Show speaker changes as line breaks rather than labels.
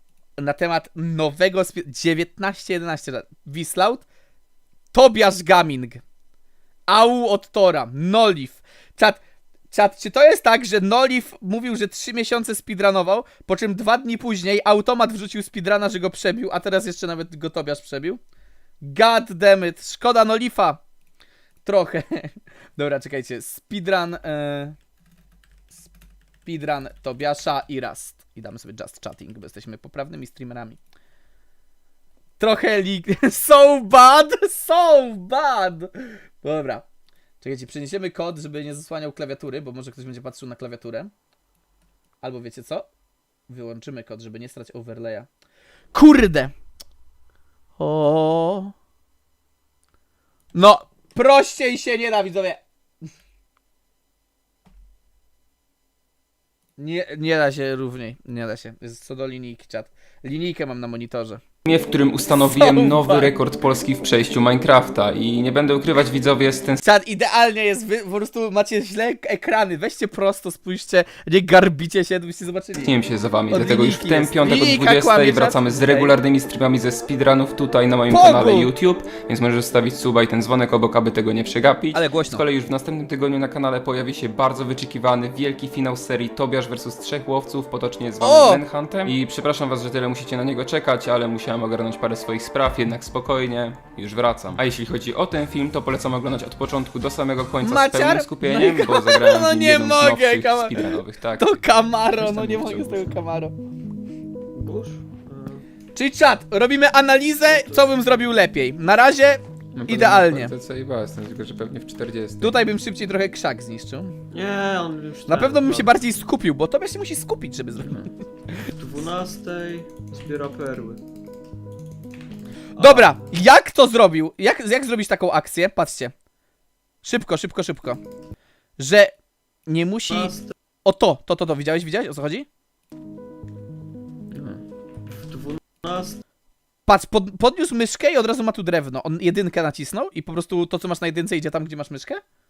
na temat nowego spi- 1911 Wislaut Tobiasz Gaming Au od Tora Noliv Czat, czat, czy to jest tak, że Noliv mówił, że 3 miesiące speedrunował, po czym dwa dni później automat wrzucił speedruna, że go przebił, a teraz jeszcze nawet go Tobiasz przebił? God damn it, szkoda Nolifa Trochę Dobra, czekajcie, speedrun e... Speedrun Tobiasza i Rust. I damy sobie just chatting, bo jesteśmy poprawnymi streamerami. Trochę leak. So bad! So bad! Dobra. Czekajcie, przeniesiemy kod, żeby nie zasłaniał klawiatury, bo może ktoś będzie patrzył na klawiaturę. Albo wiecie co? Wyłączymy kod, żeby nie strać overlaya. Kurde! O. No, prościej się nie da, widzowie. Nie, nie da się równiej, nie da się. Jest co do linijki, czat. Linijkę mam na monitorze.
W którym ustanowiłem nowy rekord Polski w przejściu Minecrafta i nie będę ukrywać widzowie z ten
Czat, idealnie jest, wy po prostu macie źle ekrany, weźcie prosto, spójrzcie, nie garbicie się, byście zobaczyli.
Tęskniłem się za wami,
Od
dlatego już w
linijki
ten
jest.
piątek o
Linijka
20
kłamie,
wracamy z regularnymi streamami ze speedrunów tutaj na moim kanale YouTube, więc możesz zostawić suba i ten dzwonek obok, aby tego nie przegapić.
Ale
Z
głośno.
kolei już w następnym tygodniu na kanale pojawi się bardzo wyczekiwany wielki finał z serii Tobiasz vs trzech łowców, potocznie zwany
O!
Manhuntem. I przepraszam was, że tyle musicie na niego czekać, ale musiałem ogarnąć parę swoich spraw, jednak spokojnie, już wracam. A jeśli chodzi o ten film, to polecam oglądać od początku do samego końca
Maciar?
z pełnym skupieniem,
No
bo zagrałem
no nie mogę,
nowszych
kama-
speedrunowych, tak.
To Camaro, no nie mogę z tego Camaro.
Burz?
Czyli czat, robimy analizę, co bym zrobił lepiej. Na razie
No,
Idealnie.
To i basta, tylko że pewnie w 40.
tutaj bym szybciej trochę krzak zniszczył.
Nie, on już
Na
ten,
pewno bym
no.
się bardziej skupił, bo tobie się musi skupić, żeby zrobić.
W 12 zbiera perły.
Dobra, jak to zrobił? Jak, jak zrobić taką akcję? Patrzcie. Szybko, szybko, szybko. Że nie musi...
12
O to, to, to, to, widziałeś, widziałeś? O co chodzi?
w 12
Patrz, pod, podniósł myszkę i od razu ma tu drewno. On jedynkę nacisnął i po prostu to, co masz na jedynce idzie tam, gdzie masz myszkę?